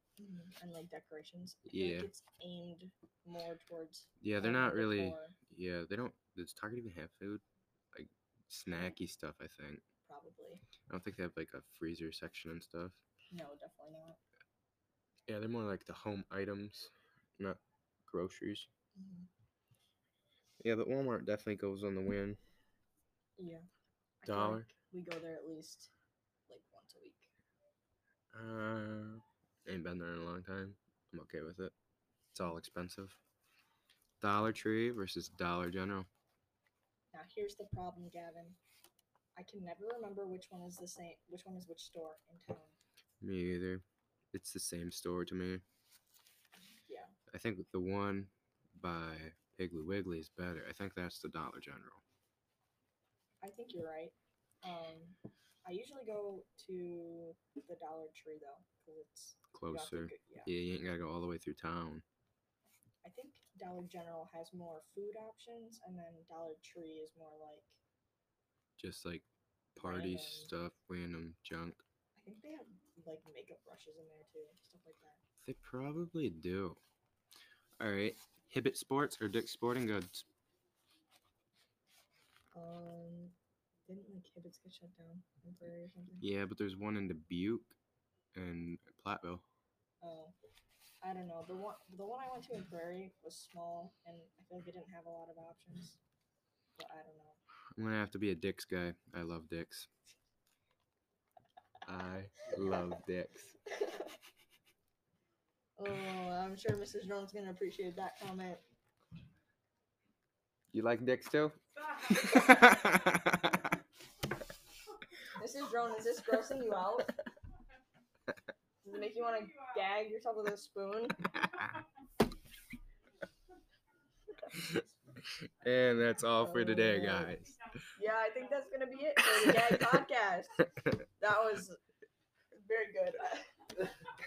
Mm-hmm. And like decorations. I feel like Yeah. it's aimed more towards. Yeah, they're home not really decor, yeah, they don't does Target even have food? Like snacky stuff, I think. Probably. I don't think they have like a freezer section and stuff. No, definitely not. Yeah, they're more like the home items, not groceries. Mhm. Yeah, but Walmart definitely goes on the win. Yeah. I feel like Dollar. we go there at least like once a week. Uh, ain't been there in a long time. I'm okay with it. It's all expensive. Dollar Tree versus Dollar General. Now here's the problem, Gavin. I can never remember which one is the same, which one is which store in town. Me either. It's the same store to me. Yeah. I think the one by Piggly Wiggly is better. I think that's the Dollar General. I think you're right. Um, I usually go to the Dollar Tree though, because it's you have to Closer. go- yeah. Yeah, you ain't gotta go all the way through town. I think Dollar General has more food options, and then Dollar Tree is more like Just like party Random. stuff, random junk. I think they have like makeup brushes in there too, stuff like that. They probably do. All right. Hibbit Sports or Dick's Sporting Goods? Um, didn't like Hibbets get shut down in Prairie or something? Yeah, but there's one in Dubuque and Platteville. Oh, I don't know. The one the one I went to in Prairie was small, and I feel like it didn't have a lot of options. But I don't know. I'm gonna have to be a Dick's guy. I love Dick's. I love Dick's. oh, I'm sure Mrs. Jones gonna appreciate that comment. You like Dick's too? Mrs. Drone, is this grossing you out? Does it make you want to gag yourself with a spoon? and that's all for today, guys. Yeah, I think that's gonna be it for the gag podcast. That was very good.